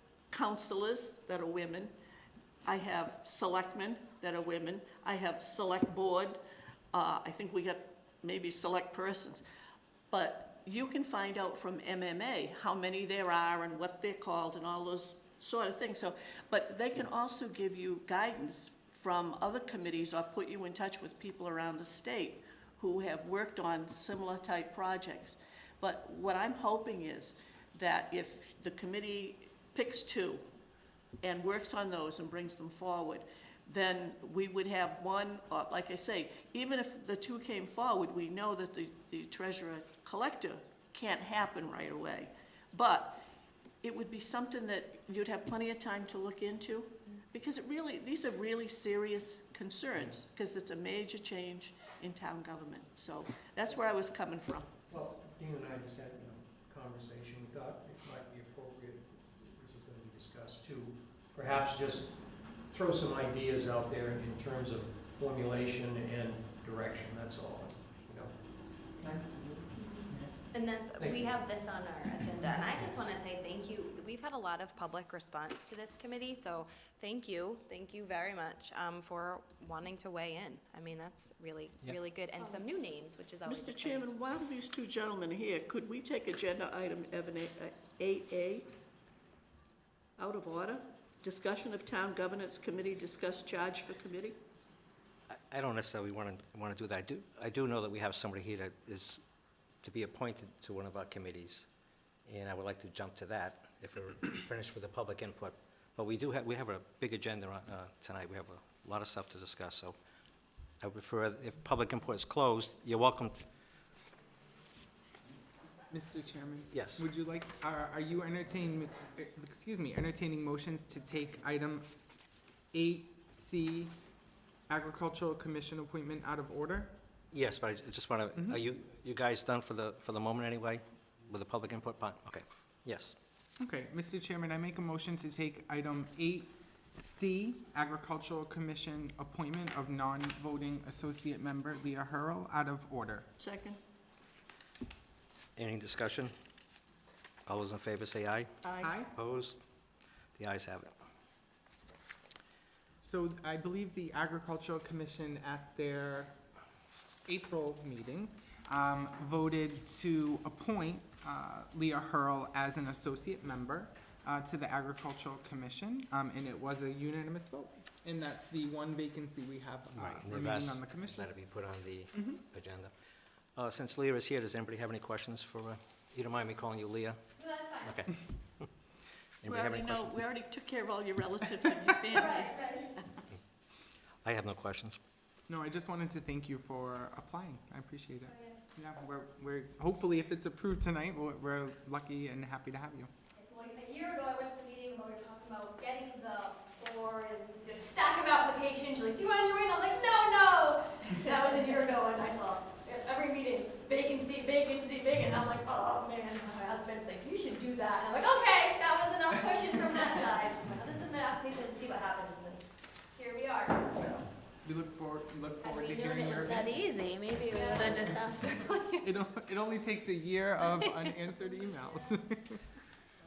councilors that are women. I have selectmen that are women. I have select board. Uh, I think we got maybe select persons. But you can find out from MMA how many there are and what they're called and all those sort of things. So, but they can also give you guidance from other committees or put you in touch with people around the state who have worked on similar type projects. But what I'm hoping is that if the committee picks two and works on those and brings them forward, then we would have one, uh, like I say, even if the two came forward, we know that the, the treasurer collector can't happen right away. But it would be something that you'd have plenty of time to look into, because it really, these are really serious concerns, because it's a major change in town government. So that's where I was coming from. Well, Dean and I just had a conversation, we thought it might be appropriate, this is gonna be discussed, to perhaps just throw some ideas out there in terms of formulation and direction, that's all, you know. And that's, Thank we you. have this on our agenda, and I just want to say thank you. We've had a lot of public response to this committee, so thank you, thank you very much um, for wanting to weigh in. I mean, that's really, Yeah. really good, and some new names, which is always Mr. exciting. Chairman, while these two gentlemen are here, could we take agenda item Evan- uh, 8A out of order? Discussion of town governance committee, discuss charge for committee? I- I don't necessarily want to, want to do that. I do, I do know that we have somebody here that is to be appointed to one of our committees, and I would like to jump to that if we're finished with the public input. But we do have, we have a big agenda on, uh, tonight. We have a lot of stuff to discuss, so I prefer, if public input is closed, you're welcome, to- Mr. Chairman? Yes. Would you like, are, are you entertaining, excuse me, entertaining motions to take item eight C, agricultural commission appointment out of order? yes, but I ju- just want to, are you, you guys done for the, for the moment anyway, with the public input part? Okay, yes. Okay, Mr. Chairman, I make a motion to take item eight C, agricultural commission appointment of non-voting associate member Leah Hurl out of order. Second? Any discussion? All those in favor say aye. Aye? Opposed? The ayes have it. So I believe the Agricultural Commission at their April meeting um, voted to appoint uh, Leah Hurl as an associate member uh, to the Agricultural Commission, um, and it was a unanimous vote. And that's the one vacancy we have uh, Right, and they've remaining on asked the commission. Mm-hmm. That it be put on the agenda. Uh, Since Leah is here, does anybody have any questions for, uh, you don't mind me calling you Leah? No, that's fine. Okay. We Anybody have already any know, questions? we already took care of all your relatives and your family. I have no questions. No, I just wanted to thank you for applying. I appreciate it. Yeah, we're, we're, hopefully if it's approved tonight, we're, we're lucky and happy to have you. So like a year ago, I went to the meeting where we were talking about getting the forms, you know, stack of applications, you're like, do you want to join? I'm like, no, no. That was a year ago, and I saw every meeting, vacancy, vacancy, vacancy, and I'm like, oh man, my husband's like, you should do that. And I'm like, okay, that was enough pushing from that side. So I'm like, this is my application, see what happens, and here we are, so. We look forward, look Had forward to we known hearing it your was opinion. that easy, maybe we would have just asked earlier. It, o- it only takes a year of unanswered emails.